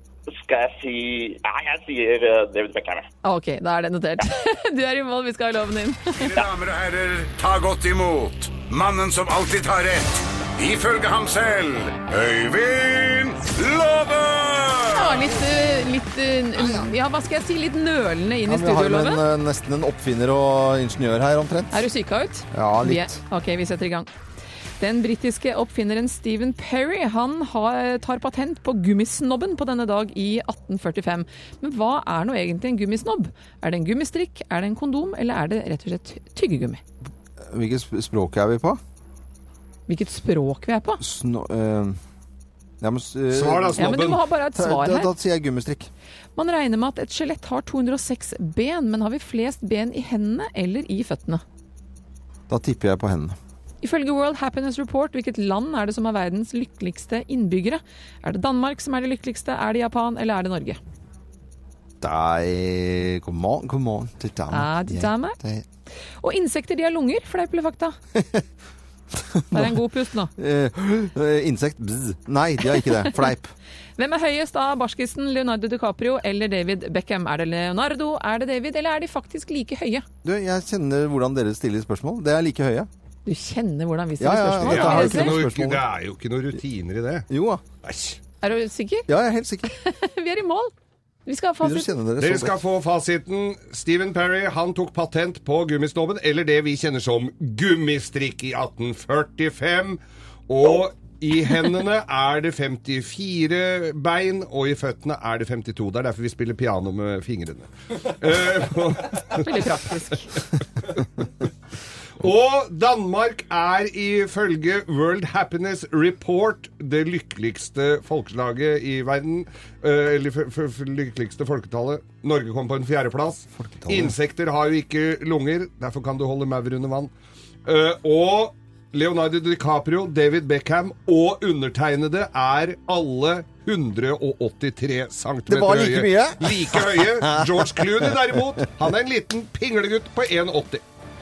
skal jeg si Nei, jeg sier eh, David Beckham. jeg. Ah, Ok, da er det notert. Du er i mål, vi skal ha loven din. Mine damer og herrer, ta godt imot mannen som alltid tar rett, ifølge ham selv, Øyvind Låve! Ja, litt, eh, litt eh, Ja, hva skal jeg si? Litt nølende inn Ja, i men vi har jo en, studioloven. eh, nesten en oppfinner og ingeniør her, omtrent. Er du syka ut? Ja, Vi litt. er- Ok, vi setter i gang. Den britiske oppfinneren Stephen Perry han har, tar patent på gummisnobben på denne dag i 1845. Men hva er nå egentlig en gummisnobb? Er det en gummistrikk, er det en kondom, eller er det rett og slett tyggegummi? Hvilket sp- språk er vi på? Hvilket språk vi er på? Sno... eh, ja, men, s- eh, Svar da, Ja, men Du snobben. må ha bare et svar da, da, her. sier jeg gummistrikk. Man regner med at et skjelett har 206 ben, men har vi flest ben i hendene eller i føttene? Da tipper jeg på hendene. Ifølge World Happiness Report, hvilket land er det som er verdens lykkeligste innbyggere? Er det Danmark som er det lykkeligste, er det Japan, eller er det Norge? Dei Come on, come on. Til damen. Ah, til damen. Ja, det- Og insekter, de har lunger, fleip eller fakta? Det er en god pust nå. Eh, eh, insekt bzz. Nei, de har ikke det. Fleip. Hvem er høyest av barskisen Leonardo DiCaprio eller David Beckham? Er det Leonardo, er det David, eller er de faktisk like høye? Du, jeg kjenner hvordan dere stiller spørsmål. Det er like høye. Du kjenner hvordan Ja, vi stiller ja, Det spørsmål. ja, er, jo Kan har dere ikke noe- se? noe, det er jo ikke noen rutiner i det. Jo da. Æsj. Er du sikker? Ja, jeg er helt sikker. Vi er i mål. Vi skal ha Begynner å fasit. kjenne dere Dere så skal godt. få fasiten. Stephen Perry han tok patent på gummisnobben, eller det vi kjenner som gummistrikk, i 1845. Og i hendene er det 54 bein, og i føttene er det 52. Det er derfor vi spiller piano med fingrene. Eh, Veldig praktisk. og Danmark er ifølge World Happiness Report det lykkeligste folkeslaget i verden. eh, Eller f- f- f- lykkeligste folketallet. Norge kom på en fjerdeplass. Insekter har jo ikke lunger, derfor kan du holde maur under vann. Eh, og Leonardo DiCaprio, David Beckham og undertegnede er alle 183 cm høye. Det var like mye. Like høye. George Clooney derimot, han er en liten pinglegutt på 1,80.